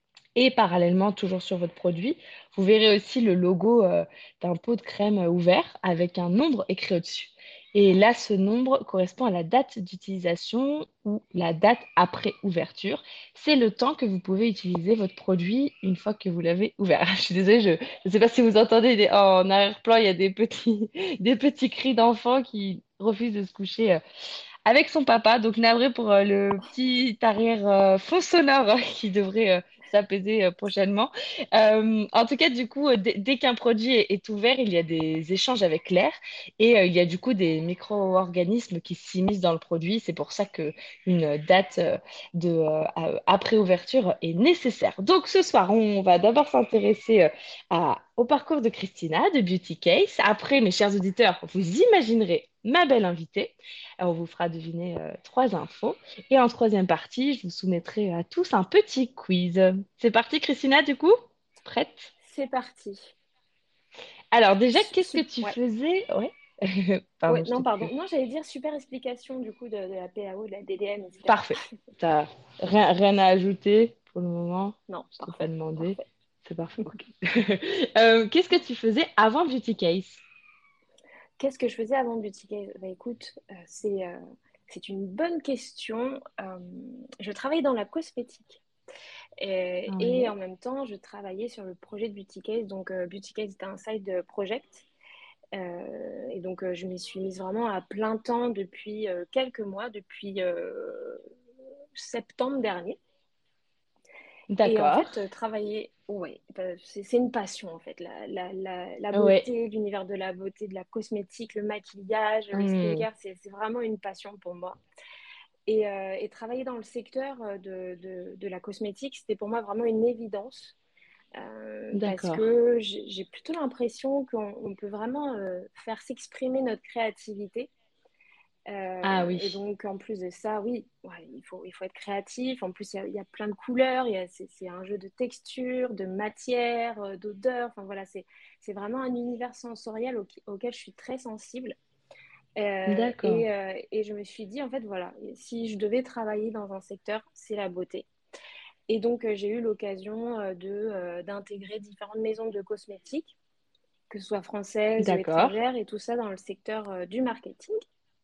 Et parallèlement, toujours sur votre produit, vous verrez aussi le logo euh, d'un pot de crème ouvert avec un nombre écrit au-dessus. Et là, ce nombre correspond à la date d'utilisation ou la date après ouverture. C'est le temps que vous pouvez utiliser votre produit une fois que vous l'avez ouvert. Je suis désolée, je ne sais pas si vous entendez en arrière-plan, il y a des petits, des petits cris d'enfants qui refusent de se coucher euh, avec son papa. Donc, navré pour euh, le petit arrière euh, fond sonore qui devrait s'apaiser euh, prochainement. Euh, en tout cas, du coup, euh, dès, qu'un produit est, ouvert, il y a des échanges avec l'air et il y a du coup des micro-organismes qui s'immiscent dans le produit. C'est pour ça que une date de après ouverture est nécessaire. Donc, ce soir, on va d'abord s'intéresser au parcours de Christina de Beauty Case. Après, mes chers auditeurs, vous imaginerez ma belle invitée. On vous fera deviner euh, trois infos. Et en troisième partie, je vous soumettrai à tous un petit quiz. C'est parti, Christina, du coup? Prête? C'est parti. Alors déjà, qu'est-ce que tu ouais. faisais? Ouais. Pardon, non, pardon. Non, j'allais dire super explication du coup de, de la PAO, de la DDM, etc. Parfait. T'as rien, rien à ajouter pour le moment? Non, Je t'ai pas demandé. parfait. c'est parfait. Euh, qu'est-ce que tu faisais avant Beauty Case? Qu'est-ce que je faisais avant Beauty Case? Bah, écoute, euh, c'est euh, c'est une bonne question. je travaillais dans la cosmétique. Et, et, Oui. en même temps, je travaillais sur le projet de Beauty Case. Donc, Beauty Case était un side project. Euh, et donc, je m'y suis mise vraiment à plein temps depuis quelques mois, depuis septembre dernier. Et en D'accord. fait, euh, travailler, ouais, bah, c'est une passion en fait. La, la, la, la Ouais. beauté, l'univers de la beauté, de la cosmétique, le maquillage, le Hmm. skincare, c'est vraiment une passion pour moi. Et, euh, et travailler dans le secteur euh, de, de, de la cosmétique, c'était pour moi vraiment une évidence. euh, parce que j'ai plutôt l'impression qu'on on peut vraiment euh, faire s'exprimer notre créativité Ah euh, et oui. donc, en plus de ça, oui, ouais, il faut, il faut être créatif. En plus, il y a, il y a plein de couleurs. Il y a- C'est un jeu de texture, de matière, euh, d'odeur. Enfin, voilà, c'est c'est vraiment un univers sensoriel au- auquel je suis très sensible. Euh, D'accord. et, euh, et je me suis dit, en fait, voilà, si je devais travailler dans un secteur, c'est la beauté. Et donc, j'ai eu l'occasion de, d'intégrer différentes maisons de cosmétiques, que ce soit françaises ou étrangères, et tout ça dans le secteur du marketing.